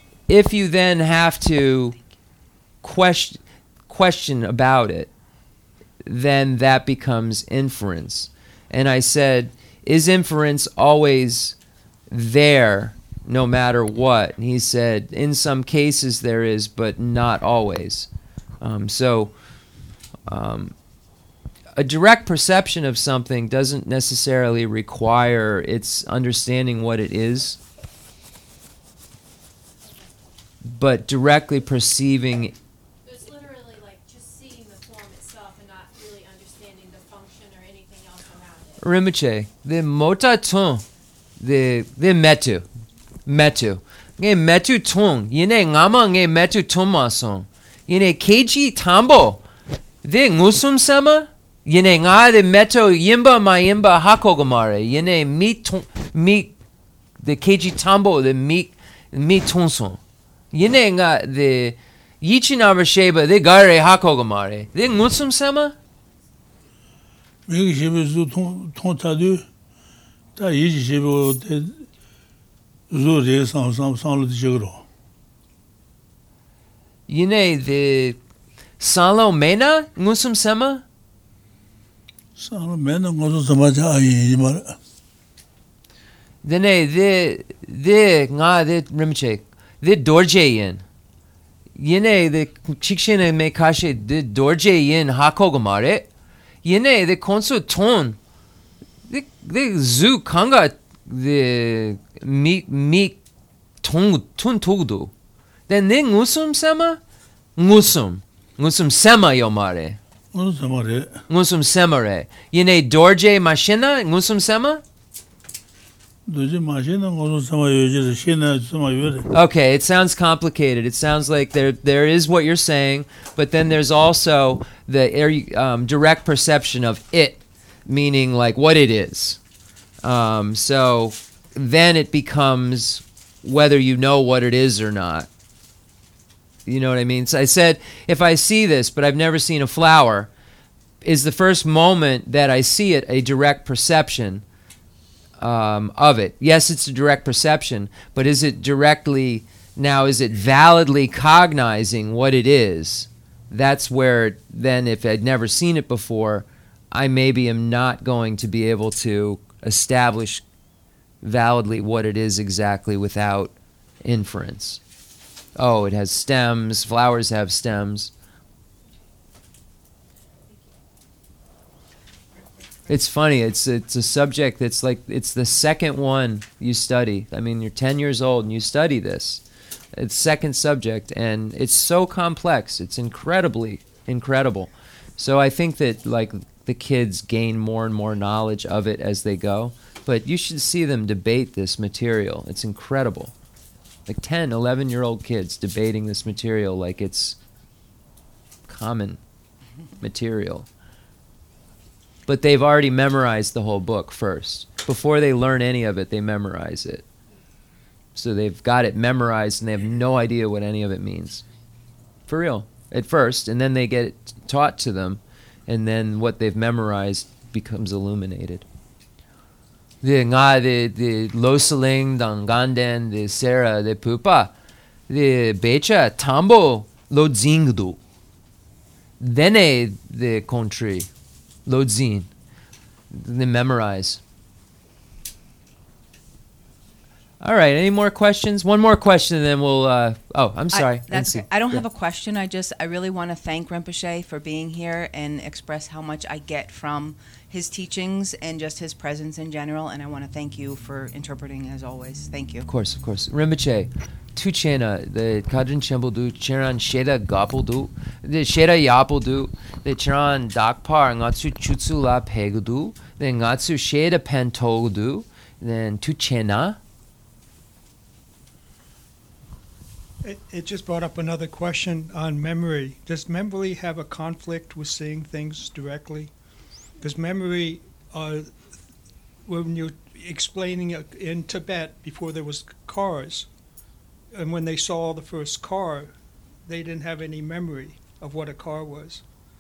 if you then have to question question about it, then that becomes inference. And I said, is inference always there no matter what? And he said, in some cases there is, but not always. Um, so, um, a direct perception of something doesn't necessarily require its understanding what it is, but directly perceiving It's literally like just seeing the form itself and not really understanding the function or anything else around it. Rinpoche, the mota tung, the the metu, metu, nge metu tung, yine ngama nge metu tuma song, yine keiji tambo, the ngusum sama, yine nga the meto yimba ma yimba hakogamare, yine mi mi, the keiji tambo the mi mi tung song, yine nga de yichi namar sheba de gare hako gamare de ngutsum sama? Megi shebe zu ton tadu ta yichi shebe o de zu re sam sam sam lu jigro yine de salo mena ngutsum sama? Salo mena ngutsum sama ja yi mar dene de de nga de rimchek ve dorjeyin. Yine de Çikşen'e karşı de dorjeyin hakogumare. Yine de konsu ton. De, de zu kanga de mi mi ton ton todo. De ne ngusum sema? Ngusum. Ngusum sema yomare. Ngusum semare. Ngusum semare. Yine dorje maşina ngusum sema? Okay, it sounds complicated. It sounds like there there is what you're saying, but then there's also the um, direct perception of it, meaning like what it is. Um, so then it becomes whether you know what it is or not. You know what I mean? So I said, if I see this, but I've never seen a flower, is the first moment that I see it a direct perception um, of it? Yes, it's a direct perception, but is it directly now? Is it validly cognizing what it is? That's where then, if I'd never seen it before, I maybe am not going to be able to establish validly what it is exactly without inference. Oh, it has stems. Flowers have stems. It's funny. It's it's a subject that's like it's the second one you study. I mean, you're 10 years old and you study this. It's second subject and it's so complex. It's incredibly incredible. So I think that like the kids gain more and more knowledge of it as they go, but you should see them debate this material. It's incredible. Like 10, 11 year old kids debating this material like it's common material but they've already memorized the whole book first. Before they learn any of it, they memorize it. So they've got it memorized and they have no idea what any of it means. For real. At first, and then they get it taught to them, and then what they've memorized becomes illuminated. The nga the the losaling danganden the sera the pupa the becha tambo lo zingdu. Dene the country Lodzin. They memorize. All right. Any more questions? One more question, and then we'll. Uh, oh, I'm sorry. I, that's okay. I don't Yeah. have a question. I just I really want to thank Rinpoche for being here and express how much I get from his teachings and just his presence in general. And I want to thank you for interpreting as always. Thank you. Of course, of course. Rinpoche, tu chena, the kadrin chembel du, cheran sheda Gapaldu, the sheda yapel du, the cheran dakpar ngatsu chutsu la pegu du, then ngatsu sheda pentoldu then tu chena. It, it just brought up another question on memory. Does memory have a conflict with seeing things directly? Because memory, uh, when you're explaining it in Tibet before there was cars, and when they saw the first car, they didn't have any memory of what a car was.